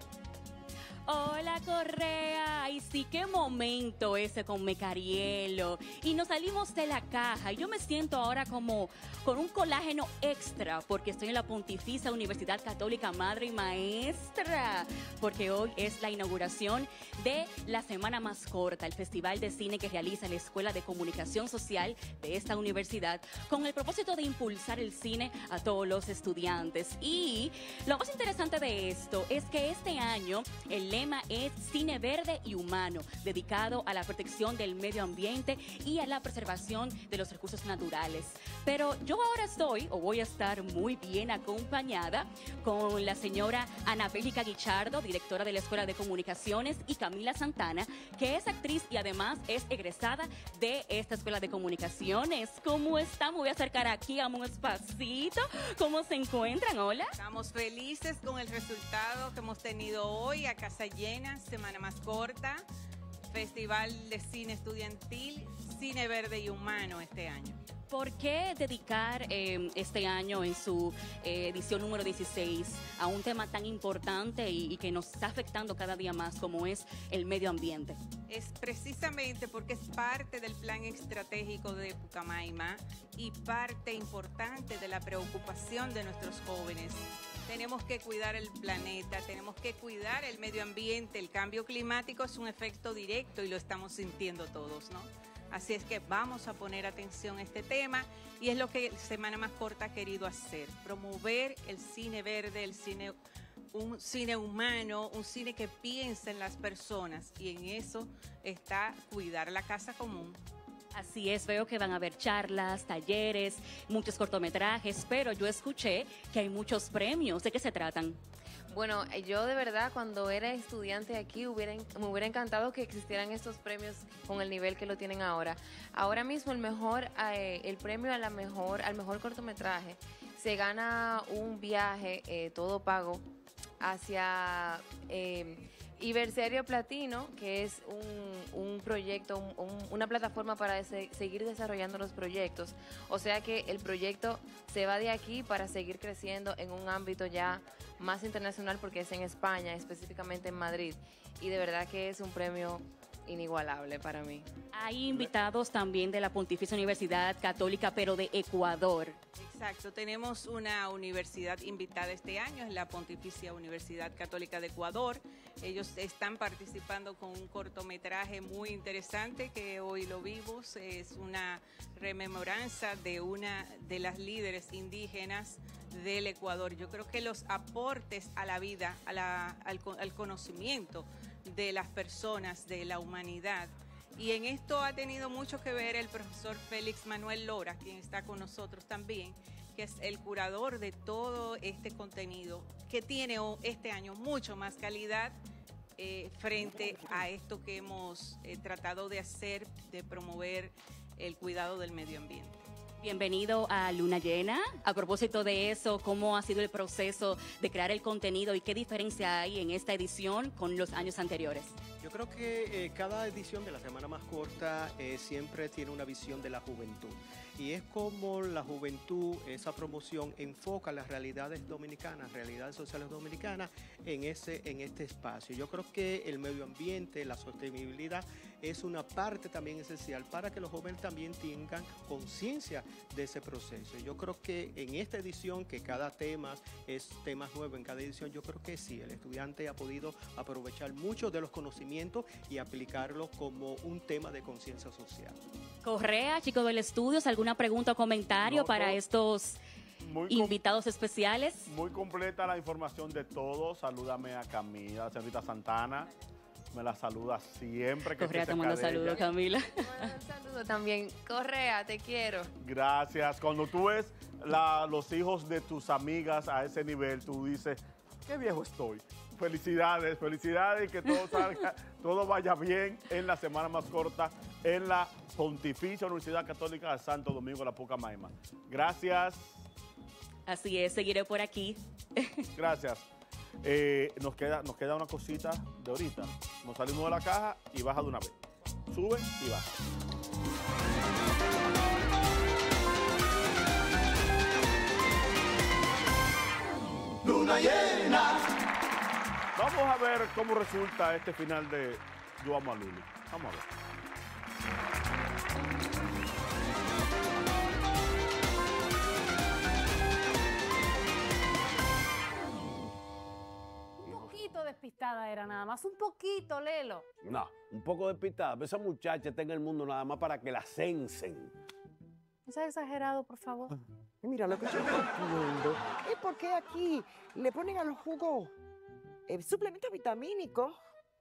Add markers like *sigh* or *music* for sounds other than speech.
Hola Correa, y sí, qué momento ese con Mecarielo. Y nos salimos de la caja. Yo me siento ahora como con un colágeno extra porque estoy en la Pontificia Universidad Católica Madre y Maestra. Porque hoy es la inauguración de la semana más corta, el festival de cine que realiza la Escuela de Comunicación Social de esta universidad con el propósito de impulsar el cine a todos los estudiantes. Y lo más interesante de esto es que este año el lema es Cine Verde y Humano, dedicado a la protección del medio ambiente y a la preservación de los recursos naturales. Pero yo ahora estoy, o voy a estar muy bien acompañada con la señora Ana Bélgica Guichardo, directora de la Escuela de Comunicaciones, y Camila Santana, que es actriz y además es egresada de esta Escuela de Comunicaciones. ¿Cómo están? Me voy a acercar aquí a un espacito. ¿Cómo se encuentran? Hola. Estamos felices con el resultado que hemos tenido hoy a casa llena, semana más corta, Festival de Cine Estudiantil, Cine Verde y Humano este año. ¿Por qué dedicar eh, este año en su eh, edición número 16 a un tema tan importante y, y que nos está afectando cada día más como es el medio ambiente? Es precisamente porque es parte del plan estratégico de Pucamaima y parte importante de la preocupación de nuestros jóvenes. Tenemos que cuidar el planeta, tenemos que cuidar el medio ambiente. El cambio climático es un efecto directo y lo estamos sintiendo todos, ¿no? Así es que vamos a poner atención a este tema y es lo que Semana Más Corta ha querido hacer, promover el cine verde, el cine un cine humano, un cine que piensa en las personas y en eso está cuidar la casa común. Así es, veo que van a haber charlas, talleres, muchos cortometrajes, pero yo escuché que hay muchos premios. ¿De qué se tratan? Bueno, eh, yo de verdad cuando era estudiante aquí hubiera, me hubiera encantado que existieran estos premios con el nivel que lo tienen ahora. Ahora mismo el mejor, eh, el premio a la mejor, al mejor cortometraje se gana un viaje eh, todo pago hacia eh, Y Berserio Platino, que es un, un proyecto, un- un- una plataforma para se- seguir desarrollando los proyectos. O sea que el proyecto se va de aquí para seguir creciendo en un ámbito ya más internacional porque es en España, específicamente en Madrid. Y de verdad que es un premio inigualable para mí. Hay invitados también de la Pontificia Universidad Católica, pero de Ecuador. Exacto, tenemos una universidad invitada este año, es la Pontificia Universidad Católica de Ecuador. Ellos están participando con un cortometraje muy interesante que hoy lo vimos. Es una rememoranza de una de las líderes indígenas del Ecuador. Yo creo que los aportes a la vida, a la- al, al conocimiento de las personas, de la humanidad, y en esto ha tenido mucho que ver el profesor Félix Manuel Lora, quien está con nosotros también, que es el curador de todo este contenido, que tiene este año mucho más calidad eh, frente a esto que hemos eh, tratado de hacer, de promover el cuidado del medio ambiente. Bienvenido a Luna Llena. A propósito de eso, ¿cómo ha sido el proceso de crear el contenido y qué diferencia hay en esta edición con los años anteriores? Yo creo que eh, cada edición de la Semana Más Corta eh, siempre tiene una visión de la juventud. Y es como la juventud, esa promoción, enfoca las realidades dominicanas, realidades sociales dominicanas en, ese, en este espacio. Yo creo que el medio ambiente, la sostenibilidad, es una parte también esencial para que los jóvenes también tengan conciencia de ese proceso. Yo creo que en esta edición, que cada tema es temas nuevos en cada edición, yo creo que sí, el estudiante ha podido aprovechar muchos de los conocimientos y aplicarlos como un tema de conciencia social. Correa, chicos del estudio, ¿alguna pregunta o comentario No, para estos Muy invitados especiales? Muy completa la información de todos. Salúdame a Camila, a señorita Santana. Me la saluda siempre que Correa, te mando saludos. Camila. *laughs* Un saludo también. Correa, te quiero. Gracias. Cuando tú ves la- los hijos de tus amigas a ese nivel, tú dices, qué viejo estoy. Felicidades, felicidades y que todo *laughs* salga, todo vaya bien en la semana más corta en la Pontificia Universidad Católica de Santo Domingo de la Pucamaima. Gracias, Así es, seguiré por aquí. gracias. Eh, nos, queda, nos queda una cosita de ahorita. Nos salimos de la caja y baja de una vez. Sube y baja. Luna llena. Vamos a ver cómo resulta este final de Yo amo a Luli. Vamos a ver. Un poquito despistada era nada más, un poquito, Lelo. No, un poco despistada. pero Esa muchacha está en el mundo nada más para que la censen. No seas exagerado, por favor. Mira, lo que yo no entiendo es por qué aquí le ponen a los jugos eh, suplementos vitamínicos.